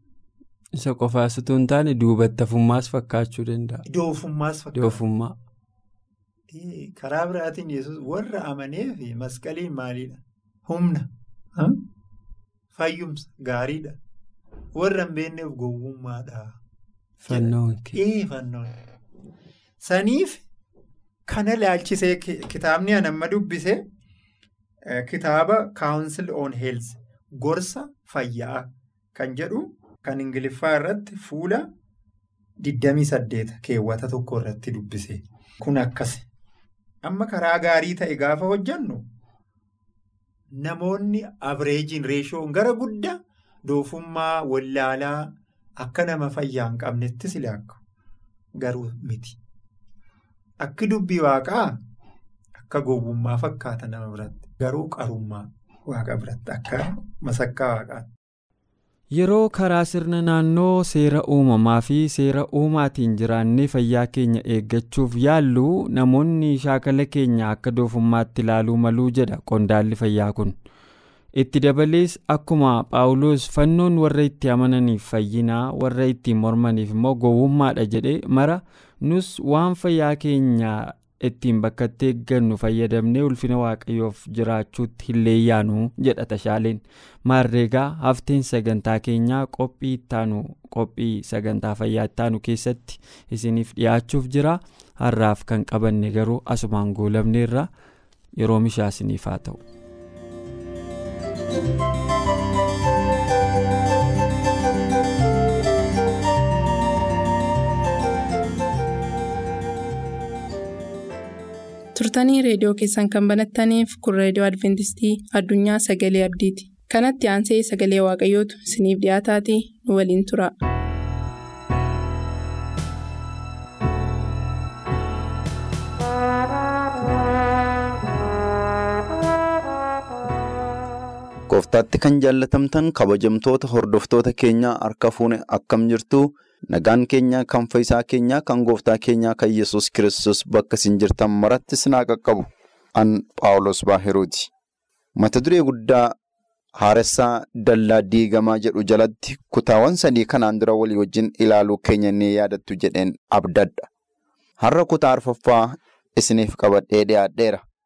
Isa qofaas utuu hin taane duubatti hafummaas fakkaachuu danda'a. Doofummaas fakkaata. Doofummaa. Karaa biraatiin yesus warra amanee fi masqaliin maalidha? Humna. Fayyumsa gaariidha. Warra hin beekneef gowwummaadha. Fannoon kee. Fannoon. Saniif kana ilaalchisee kitaabni anamma dubbise kitaaba Council on Health gorsa fayyaa kan jedhu. Kan Ingiliffaa irratti fuula 28 keewwata tokko irratti dubbise. Kun akkasi. Amma karaa gaarii ta'e gaafa hojjannu namoonni abireejiin reeshoon gara guddaa doofummaa wallaalaa akka nama fayyaa hin qabnettis ilaakku. Garuu miti. Akki dubbii waaqaa akka gowwummaa fakkaata nama biratti. Garuu qarummaa waaqa biratti akka masakkaa waaqaati. Yeroo karaa sirna naannoo seera uumamaa fi seera uumaatiin jiraannee fayyaa keenya eeggachuuf yaallu namoonni shaakala keenya akka doofummaatti ilaaluu maluu jedha qondaalli fayyaa kun. Itti dabalees akkuma Phaawulos fannoon warra itti amananiif fayyinaa warra ittiin mormaniif immoo gowwummaadha jedhee mara nus waan fayyaa keenya ittiin bakka eeggannu fayyadamnee ulfina waaqayyoof jiraachuutti hin leeyyaanu jedha tashaaleen maarreegaa hafteen sagantaa keenyaa qophii ittaanu qophii sagantaa fayyaa ittaanu keessatti isiniif dhiyaachuuf jira. Har'aaf kan qabanne garuu asumaan goolabneerra. Yeroo mishaa isiniif haa ta'u. Turtanii reediyoo keessan kan banattaniif kun reediyoo adventistii addunyaa sagalee abdiiti. Kanatti aansee sagalee waaqayyootu isiniif dhiyaataatii nu waliin tura. gooftaatti kan jaallatamtan kabajamtoota hordoftoota keenyaa harka fuune akkam jirtu nagaan keenya kan fayyisaa keenyaa kan gooftaa keenyaa kan yesus kiristoos bakka isin jirtan maratti sinaa qaqqabu. An paawulos baahiruuti. Mata duree guddaa haaressaa dallaa diigamaa jedhu jalatti kutaawwan sadii kanaan dura walii wajjin ilaaluu keenya ni yaadattu jedheen abdadha har'a kutaa arfaffaa isiniif qabadhee dhiyaadheera.